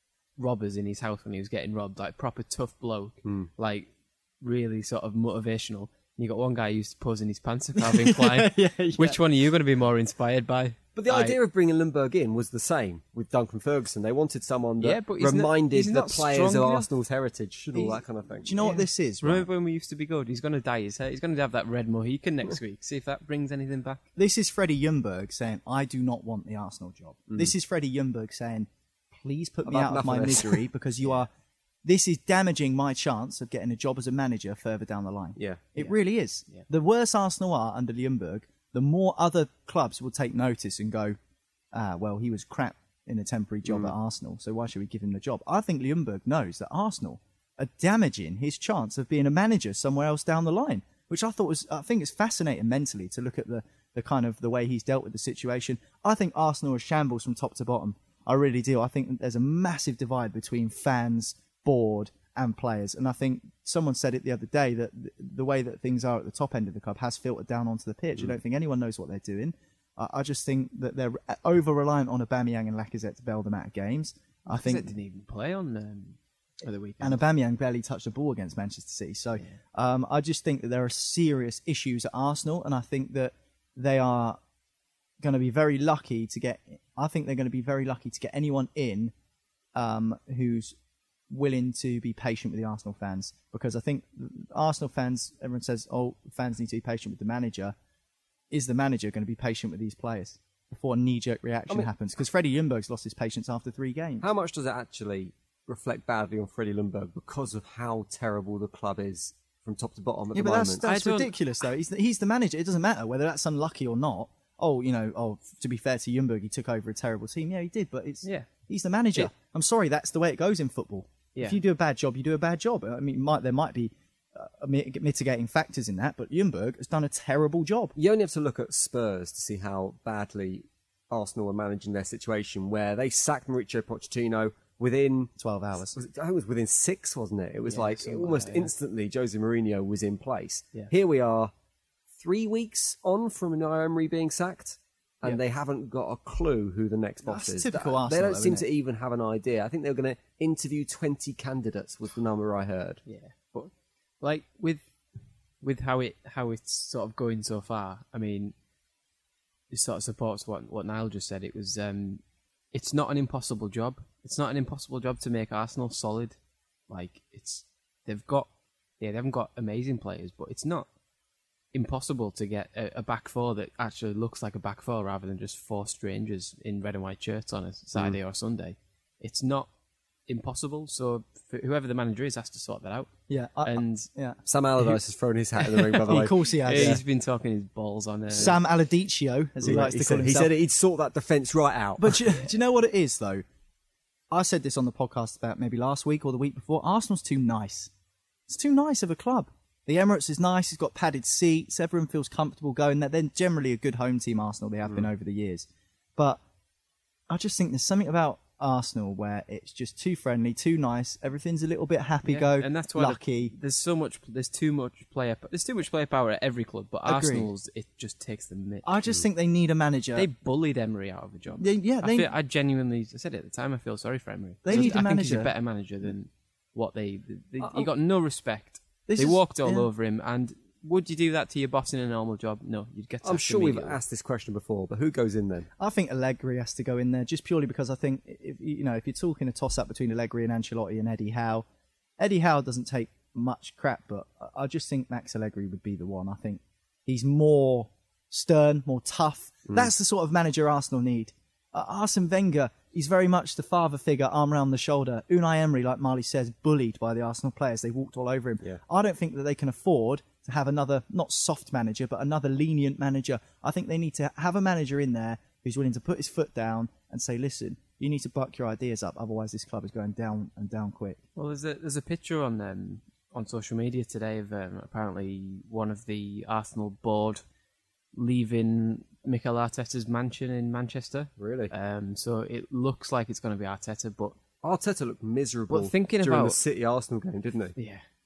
robbers in his house when he was getting robbed, like proper tough bloke, like really sort of motivational. And you got one guy who used to pose in his pants at Calvin Klein. yeah, yeah. Which one are you going to be more inspired by? But the I- idea of bringing Ljungberg in was the same with Duncan Ferguson. They wanted someone that Yeah, but he's not- reminded the players of. Arsenal's heritage and all that kind of thing. Do you know what this is? right? Remember when we used to be good? He's going to dye his hair. He's going to have that red Mohican next week. See if that brings anything back. This is Freddie Ljungberg saying, I do not want the Arsenal job. Mm. This is Freddie Ljungberg saying, please put me I've had out of my misery because you are. This is damaging my chance of getting a job as a manager further down the line. Yeah. It really is. Yeah. The worse Arsenal are under Ljungberg, the more other clubs will take notice and go, ah, well, he was crap in a temporary job at Arsenal, so why should we give him the job? I think Ljungberg knows that Arsenal are damaging his chance of being a manager somewhere else down the line, which I thought was, I think it's fascinating mentally to look at the, the kind of the way he's dealt with the situation. I think Arsenal are shambles from top to bottom. I really do. I think there's a massive divide between fans, board, and players. And I think someone said it the other day that the way that things are at the top end of the club has filtered down onto the pitch. I don't think anyone knows what they're doing. I, I just think that they're over reliant on Aubameyang and Lacazette to bail them out of games. I think think didn't even play on um, the weekend. and Aubameyang barely touched the ball against Manchester City. So um, I just think that there are serious issues at Arsenal, and I think that they are going to be very lucky to get. I think they're going to be very lucky to get anyone in um, who's willing to be patient with the Arsenal fans, because I think Arsenal fans. Everyone says, "Oh, fans need to be patient with the manager." Is the manager going to be patient with these players before a knee-jerk reaction mean- happens? Because Freddie Ljungberg's lost his patience after three games. How much does it actually reflect badly on Freddie Ljungberg because of how terrible the club is from top to bottom at Yeah, the but moment? that's, that's ridiculous, though. He's the, he's the manager. It doesn't matter whether that's unlucky or not. Oh, you know, oh, to be fair to Ljungberg, he took over a terrible team. Yeah, he did, but it's Yeah. he's the manager. Yeah. I'm sorry, that's the way it goes in football. Yeah. If you do a bad job, you do a bad job. I mean, might, there might be uh, mitigating factors in that, but Ljungberg has done a terrible job. you only have to look at Spurs to see how badly Arsenal are managing their situation, where they sacked Mauricio Pochettino within 12 hours. Was it, I think it was within six, wasn't it? It was Yeah, like almost yeah. instantly Jose Mourinho was in place. Yeah. Here we are, three weeks on from Unai Emery being sacked, and Yeah. they haven't got a clue who the next boss That's is. typical They- Arsenal, They don't though, seem to even have an idea. I think they were going to interview twenty candidates. Was the number I heard? Yeah, but like with with how it how it's sort of going so far, I mean, it sort of supports what what Niall just said. It was um, it's not an impossible job. It's not an impossible job to make Arsenal solid. Like it's they've got yeah they haven't got amazing players, but it's not impossible to get a, a back four that actually looks like a back four rather than just four strangers in red and white shirts on a Saturday or Sunday. It's not impossible. So for whoever the manager is has to sort that out. Yeah, I- I- and yeah. Sam Allardyce has thrown his hat in the ring. By the way, Of course he has. he's yeah. been talking his balls on uh, Sam Aladicio, as he Right, likes he to call said, he said he'd sort that defence right out. But do, do you know what it is, though? I said this on the podcast about maybe last week or the week before. Arsenal's too nice. It's too nice of a club. The Emirates is nice. It's got padded seats. Everyone feels comfortable going there. They're generally a good home team, Arsenal. They have been mm. over the years. But I just think there's something about Arsenal where it's just too friendly, too nice. Everything's a little bit happy yeah, go, and that's why the- lucky. there's so much. There's too much player. There's too much player power at every club, but Agreed. Arsenal's it just takes the mick. I just think they need a manager. they bullied Emery out of a job. They- yeah, I, feel, I genuinely I said it at the time. I feel sorry for Emery. They I need a I think he's a better manager than what they. they I- uh, he uh, got no respect. This they is- walked all yeah. over him. And would you do that to your boss in a normal job? No, you'd get. I'm sacked sure we've immediately. asked this question before, but who goes in then? I think Allegri has to go in there just purely because I think if you know if you're talking a toss up between Allegri and Ancelotti and Eddie Howe, Eddie Howe doesn't take much crap, but I- I just think Max Allegri would be the one. I think he's more stern, more tough. Mm. That's the sort of manager Arsenal need. Uh, Arsene Wenger, he's very much the father figure, arm around the shoulder. Unai Emery, like Marley says, bullied by the Arsenal players. They walked all over him. Yeah. I don't think that they can afford to have another, not soft manager, but another lenient manager. I think they need to have a manager in there who's willing to put his foot down and say, listen, you need to buck your ideas up, otherwise this club is going down and down quick. Well, there's a there's a picture on um, on social media today of um, apparently one of the Arsenal board leaving Mikel Arteta's mansion in Manchester. Really? Um, so it looks like it's going to be Arteta, but Arteta looked miserable Well, thinking during the City Arsenal game, didn't he? yeah,